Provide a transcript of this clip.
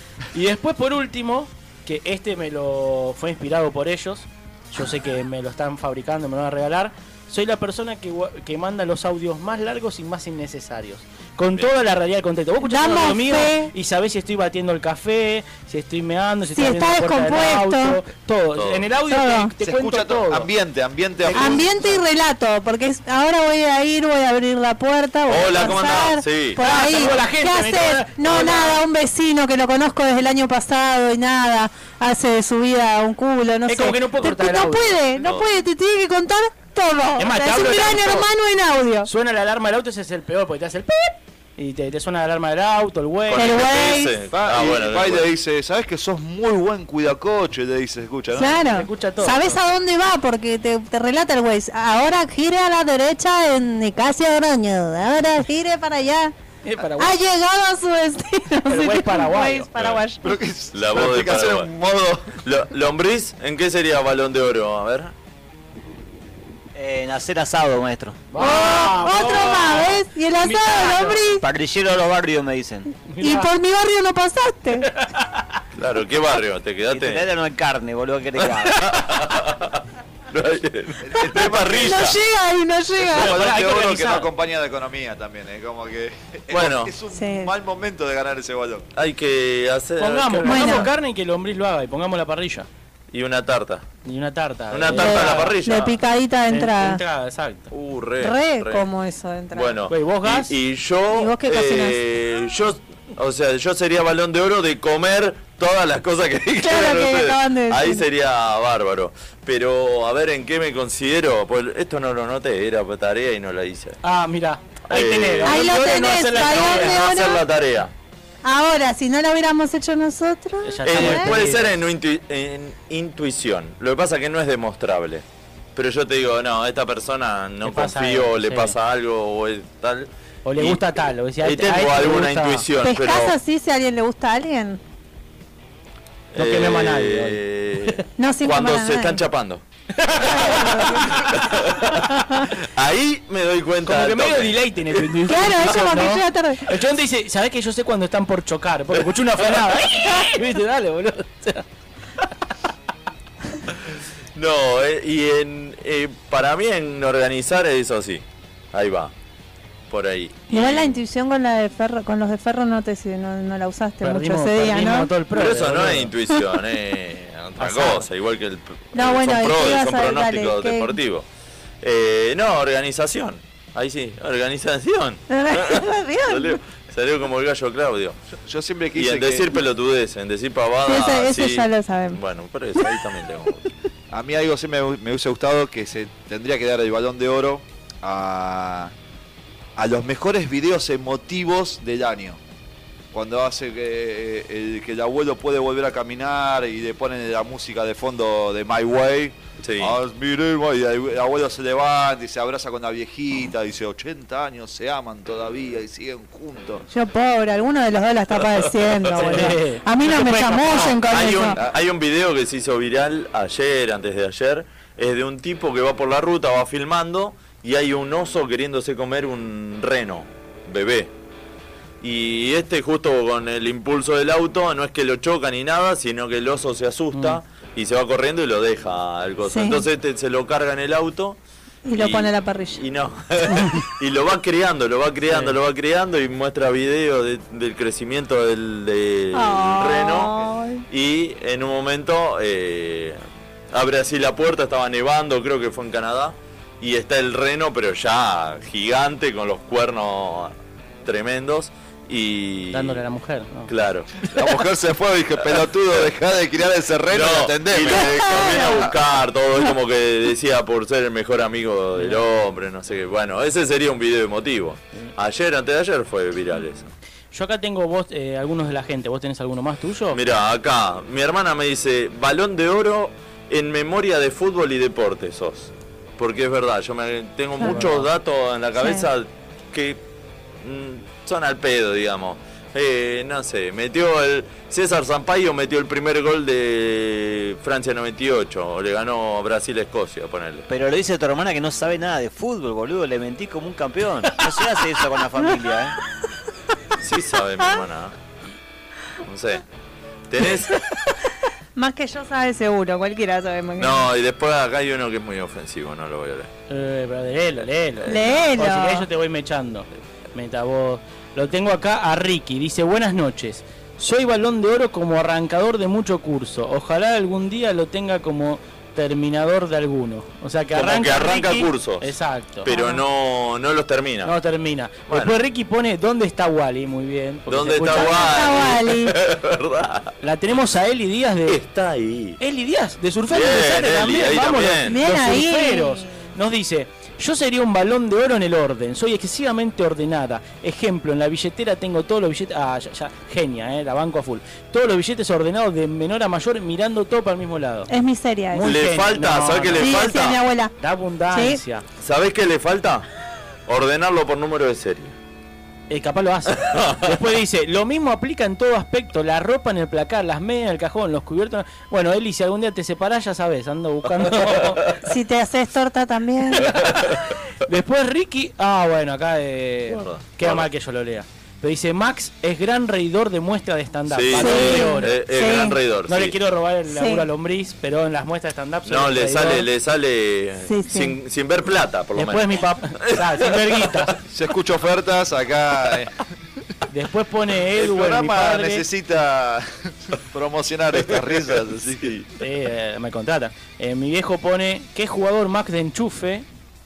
Y después, por último, que este me lo fue inspirado por ellos. Yo sé que me lo están fabricando, me lo van a regalar. Soy la persona que, gua- que manda los audios más largos y más innecesarios. Con toda la realidad del contexto. Vos escuchás un Damos audio mío fe. y sabés si estoy batiendo el café, si estoy meando, si, Si estoy está abriendo la puerta del descompuesto. auto. Todo. Todo. En el audio Todo. te, te Se cuento escucha todo. Ambiente, ambiente a full. Ambiente y relato, porque es- ahora voy a ir, voy a abrir la puerta, voy Hola, a ¿cómo pasar andás? Sí. por Ah, ahí. saludo a la gente, ¿Qué me haces? dice, No, hola. nada, un vecino que lo conozco desde el año pasado y nada, hace de su vida un culo, no Es sé. como que no puedo Te- cortar el no audio. puede, no, No. puede, te tiene que contar todo. Es más, te es abro un el gran auto. hermano en audio. Suena la alarma del auto, ese es el peor, porque te hace el pip y te, te suena la alarma del auto, el güey. Con Pero el Waze. GPS. Va, Ah, y bueno, va y le después. dice, ¿sabes que sos muy buen cuidacoche? Le dice, escucha, ¿no? Claro. Se escucha todo. Sabes a dónde va porque te, te relata el güey. Ahora gire a la derecha en Nicasio Oroño. Ahora gire para allá. Eh, para Ha güey. llegado a su destino. El Sí, güey el paraguayo. güey paraguayo. Pero que es La voz de aplicación Paraguay. en modo... Lo- ¿Lombriz? ¿En qué sería balón de oro? A ver. En hacer asado, maestro. Vamos. Otro más, ¿ves? Y el Mirá. asado, hombre. Parrillero de los barrios, me dicen. Y por mi barrio no pasaste. Claro, ¿qué barrio? ¿Te Y quedaste? te no hay carne, boludo, que te cagas. No hay- El tema No risa. llega y no Como llega. el pará, hay de oro que que organizar. no acompaña la economía también, es como que... es- Bueno. Es un Sí. mal momento de ganar ese balón. Hay que hacer. Pongamos, hay que- pongamos Bueno. carne y que el lombriz lo haga y pongamos la parrilla. Y una tarta. Y una tarta. eh, Una de- tarta De- a la parrilla. De picadita de de- de entrada. entrada, exacto. Uh, re. Re como eso de entrada. Bueno, Güey, ¿vos gas? Y, y yo. ¿Y vos qué eh, Yo. O sea, yo sería balón de oro de comer todas las cosas que dijeron que ustedes. acaban de decir. Ahí sería bárbaro. Pero a ver en qué me considero. Pues esto no lo noté, era tarea y no la hice. Ah, mira. Ahí Eh, tenés. Ahí lo Balón de oro y tenés, hacer la balón tarea. de No oro. hacer la tarea. Ahora, si no lo hubiéramos hecho nosotros. Ya Eh, estamos puede despedidos. ser en, intu- en intuición. Lo que pasa es que no es demostrable. Pero yo te digo, no, a esta persona no Le pasa confío, algo, le sí. pasa algo o es tal. O le Y- gusta tal. O decía, y a este- a tengo este le alguna gusta- intuición, pero. ¿Pescás así si a alguien le gusta a alguien? No quememos a nadie hoy. eh, No, sin Cuando quemar a se nadie. están chapando. Ahí me doy cuenta. Como al que medio toque. delay tiene tu intuición. Claro, es como que ¿no? llega tarde. El chabón te dice, ¿sabés que yo sé cuando están por chocar? Porque escuché una frenada. Viste, dale, boludo. O sea, No, eh, y en, eh, para mí en organizar eso sí. Ahí va. Por ahí. Igual la intuición con la de Ferro, con los de Ferro no te sir- no, no la usaste perdimos- mucho ese día, perdimos ¿no? todo el Pero prode, eso no boludo. es intuición, eh, otra Azar. cosa, igual que el, pro- No, eh, bueno, son ¿y qué pro- ibas son a- pronósticos dale, ¿qué? deportivos. Eh, no, organización. Ahí sí, organización. Salió, salió como el gallo Claudio. Yo siempre Y quise en que decir pelotudez, en decir pavada. Sí, ese- ese sí. ya lo sabemos. Bueno, pero eso ahí también tengo. a mí algo sí me, me hubiese gustado que se tendría que dar el balón de oro a, a los mejores videos emotivos del año. Cuando hace que, eh, el, que el abuelo puede volver a caminar y le ponen la música de fondo de My Way. Sí. Ah, miremos, y el el abuelo se levanta y se abraza con la viejita, dice 80 años, se aman todavía y siguen juntos. Yo pobre, alguno de los dos la está padeciendo, boludo. A mí no me chamullen con Hay un, eso. hay un video que se hizo viral ayer, antes de ayer, es de un tipo que va por la ruta, va filmando y hay un oso queriéndose comer un reno, bebé. Y este justo con el impulso del auto, no es que lo choca ni nada, sino que el oso se asusta y se va corriendo y lo deja al coso. Sí. Entonces este se lo carga en el auto. Y lo pone a la parrilla. Y no. y lo va creando, lo va creando, lo va creando y muestra video de- del crecimiento del, del Ah, Ay. reno. Y en un momento eh, abre así la puerta, estaba nevando, creo que fue en Canadá. Y está el reno, pero ya gigante, con los cuernos tremendos. y... Dándole a la mujer. ¿no? Claro. La mujer se fue y dije, pelotudo, dejá de criar el serrero y atendeme. y lo vine a Claro. buscar, todo es como que decía por ser el mejor amigo del hombre, no sé qué. Bueno, ese sería un video emotivo. Ayer, antes de ayer fue viral eso. Yo acá tengo vos, eh, algunos de la gente. ¿Vos tenés alguno más tuyo? Mira, acá, mi hermana me dice, balón de oro en memoria de fútbol y deporte sos. Porque es verdad, yo me, tengo Claro. muchos datos en la cabeza que mm, son al pedo, digamos. Eh, no sé, metió el. César Sampaio metió el primer gol de Francia 98, o le ganó Brasil a Escocia, ponerle. Pero lo dice tu hermana que no sabe nada de fútbol, boludo. Le mentí como un campeón. No se hace eso con la familia, ¿eh? Sí sabe mi hermana. No sé. ¿Tenés? Más que yo sabe seguro, cualquiera sabe más que No, y después acá hay uno que es muy ofensivo, no lo voy a leer. Eh, pero léelo, léelo. Léelo. O si querés, yo te voy mechando. Meta vos. Lo tengo acá a Ricky. Dice, buenas noches. Soy balón de oro como arrancador de mucho curso. Ojalá algún día lo tenga como terminador de alguno. O sea, que Como arranca, que arranca Ricky- cursos. Exacto. Pero no, no los termina. No termina. Bueno. Después Ricky pone, ¿dónde está Wally? Muy bien. porque ¿Dónde se está escucha- Está Wally. Wally? Es verdad. La tenemos a Eli Díaz de... Está ahí. Eli Díaz, de surfero Bien, desastre Eli, también, ahí vamos, también. los- los Bien ahí. surferos. Nos dice, yo sería un balón de oro en el orden, soy excesivamente ordenada. Ejemplo, en la billetera tengo todos los billetes, ah, ya, ya, genia, eh, la banco a full. Todos los billetes ordenados de menor a mayor mirando todo para el mismo lado. Es miseria eso. Muy le genio. falta, No, ¿sabes qué no. le Sí, decía mi falta? abuela. La abundancia. ¿Sabés qué le falta? Ordenarlo por número de serie. Eh, capaz lo hace. Después dice, lo mismo aplica en todo aspecto, la ropa en el placar, las medias en el cajón, los cubiertos. Bueno, Eli, si algún día te separás, ya sabes, ando buscando Si te haces torta también. Después Ricky. Ah, bueno, acá. Eh, Guarda, queda guarda. mal que yo lo lea. Pero dice: Max es gran reidor de muestra de stand-up. Sí, Balón sí, de oro. es, es Sí. gran reidor. no sí. le quiero robar el laburo Sí. a Lombriz, pero en las muestras de stand-up. soy No, un le reidor. sale, le sale Sí, sí. Sin, sin ver plata, por lo Después menos. mi papá. Ah, sin verguita. Se escucha ofertas acá. eh. Después pone El Edu, bueno, mi programa padre. necesita promocionar estas risas, así que. Eh, me contratan. Eh, mi viejo pone: ¿Qué jugador Max de enchufe?